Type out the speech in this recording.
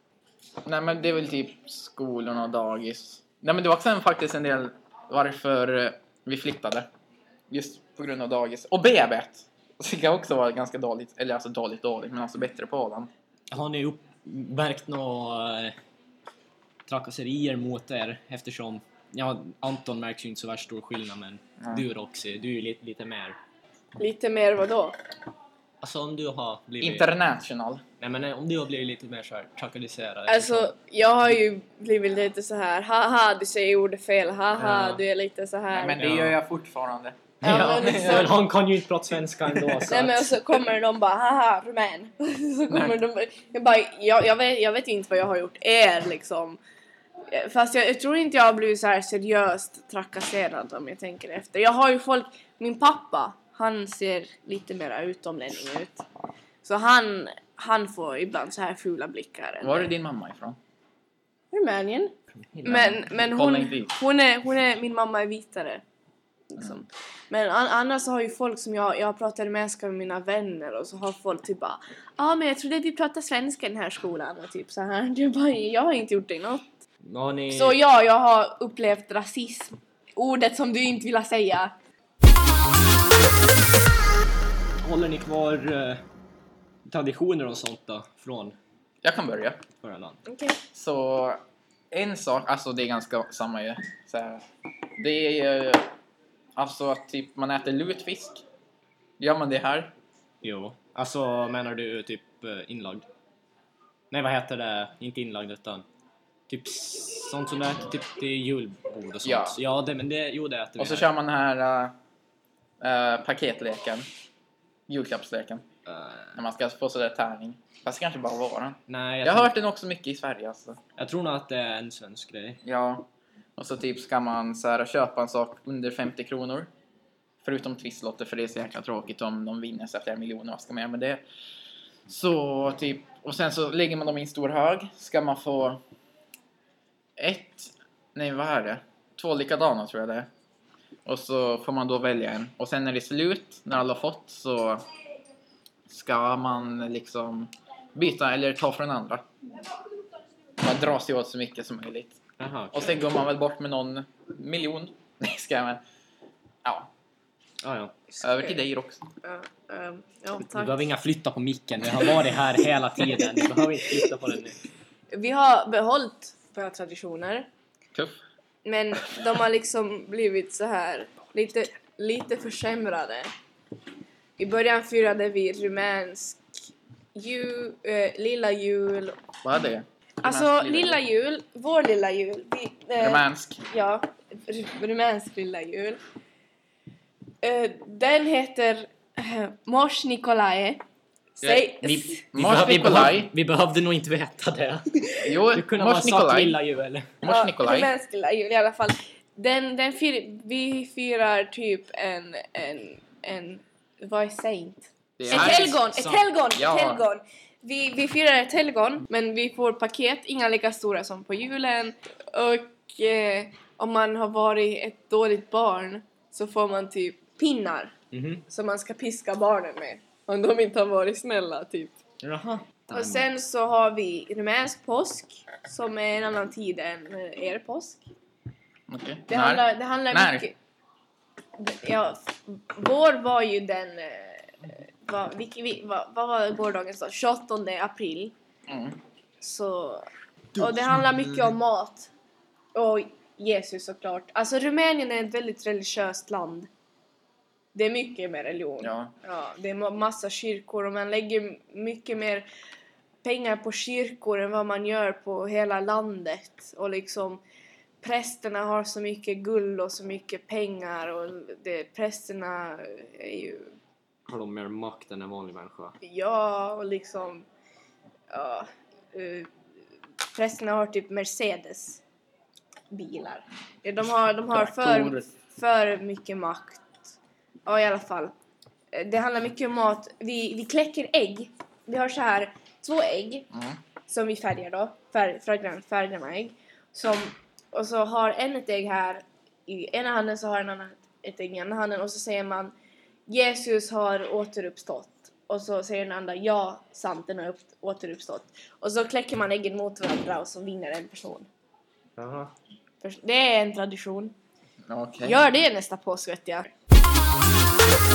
Nej men det är väl typ skolorna och dagis. Nej men det var också en, faktiskt en del varför eh, vi flyttade. Just på grund av dagis. Och BB! Det kan också vara ganska dåligt, eller alltså dåligt dåligt men alltså bättre på Åland. har ni upp, märkt några eh, trakasserier mot er eftersom Ja, Anton märks ju inte så värst stor skillnad men Nej. du Roxy, du är ju lite, lite mer... Lite mer vadå? Alltså om du har blivit... International. Nej men eh, om du har blivit lite mer såhär trakasserad Alltså, jag har ju blivit lite så här. haha du säger ordet fel, haha Ja. du är lite så här. Nej, men det Ja. gör jag fortfarande. Ja, Ja, men så- men han kan ju inte prata svenska ändå så Nej men alltså, att- så kommer de bara haha rumän. så kommer de jag bara jag, jag, vet, jag vet inte vad jag har gjort er liksom. Eh, Fast jag, jag tror inte jag har blivit så här seriöst trakasserad om jag tänker efter. Jag har ju folk, min pappa han ser lite mera utomlänning ut. Så han, han får ibland så här fula blickar. Var är din mamma ifrån? Rumänien. Men, men Kolla hon, inte dit. hon, är, hon är, min mamma är vitare. Liksom. Men an, annars så har ju folk som jag, jag pratar rumänska med mina vänner och så har folk typ bara Ja ah, men jag trodde vi pratade svenska i den här skolan och typ så här. Jag, bara, jag har inte gjort det något. Har ni... Så ja, jag har upplevt rasism. Ordet som du inte vill säga. Håller ni kvar eh, traditioner och sånt då? Från Jag kan börja. förra land? Okej. Så en sak, alltså det är ganska samma ju. Så här, det är ju alltså att typ man äter lutfisk. Gör man det här? Jo. Alltså menar du typ eh, inlagd? Nej vad heter det? Inte inlagd utan typ s- sånt som du äter typ till julbord och sånt. Ja. ja det, men det, jo det äter vi Och så här. kör man den här äh, äh, paketleken. Julklappsleken. Eh, När man ska få sådär tärning. Fast det kanske bara var den. nej jag, Jag har tror, hört den också mycket i Sverige alltså. jag tror nog att det är en svensk grej. Ja. Och så typ ska man så här, köpa en sak under 50 kronor. Förutom tvistlotter för det är så jäkla tråkigt om de vinner så här flera miljoner, vad ska man göra med det? Så typ, och sen så lägger man dem i en stor hög. Ska man få ett, nej vad är det? Två likadana tror jag det är. Och så får man då välja en. Och sen när det är slut, när alla har fått, så ska man liksom byta eller ta från andra. Man drar sig åt så mycket som möjligt. Jaha. Och sen går man väl bort med någon miljon. Nej, ska jag men. Ja, Ah, ja. över till dig också. Ja, ehm, ja, Du tack. behöver inga flytta på micken, det har varit här hela tiden. Du behöver inte flytta på den nu. Vi har behållit våra traditioner. Tuff. Men de har liksom blivit så här lite, lite försämrade. I början firade vi rumänsk jul, eh, lilla jul. Vad är det? Alltså lilla jul, vår lilla jul. Vi, eh, Rumänsk. Ja, ru- rumänsk lilla jul. Eh, den heter eh, Mors Nicolae. Säg... Eh, Vi, s- vi, Mars behöv, vi, Nikolaj. behöv, vi behövde nog inte veta det. Jo, Du kunde ha mors sagt Nikolaj. lilla jul. Mors Ja, Nikolaj. rumänsk lilla jul i alla fall. Den, den fir, vi firar typ en, en, en, vad är saint? Det Ett är- helgon! Ett sant. helgon! Ja. Ett helgon! Vi, vi firar ett helgon, men vi får paket, inga lika stora som på julen. Och eh, om man har varit ett dåligt barn så får man typ pinnar Mhm. som man ska piska barnen med. Om de inte har varit snälla, typ. Jaha. Och sen så har vi rumänsk påsk, som är en annan tid än eh, er påsk. Okej. Det När? handlar, det handlar När? mycket... Ja, vår var ju den... eh, Vad, vilken, vi- vad, vad var gårdagens dag? 28 april. Mm. Så, och det handlar mycket om mat. Och Jesus såklart. Alltså Rumänien är ett väldigt religiöst land. Det är mycket med religion. Ja. Ja, det är ma- massa kyrkor och man lägger mycket mer pengar på kyrkor än vad man gör på hela landet. Och liksom prästerna har så mycket guld och så mycket pengar och det, prästerna är ju... Har de mer makt än en vanlig människa? Ja, och liksom... Ja, eh, prästerna har typ Mercedes bilar. Ja, De har, de har för, Traktorer. för mycket makt. Ja, i alla fall. Eh, Det handlar mycket om mat. Vi, vi kläcker ägg. Vi har så här två ägg Mm. som vi färgar då. Färg, färggrann, färggranna ägg. Som, och så har en ett ägg här i ena handen så har en annan ett ägg i andra handen och så säger man Jesus har återuppstått. Och så säger den andra ja, sant den har upp, återuppstått. Och så kläcker man äggen mot varandra och så vinner en person. Jaha. Förs- Det är en tradition. Okej. Gör det nästa påsk vet jag.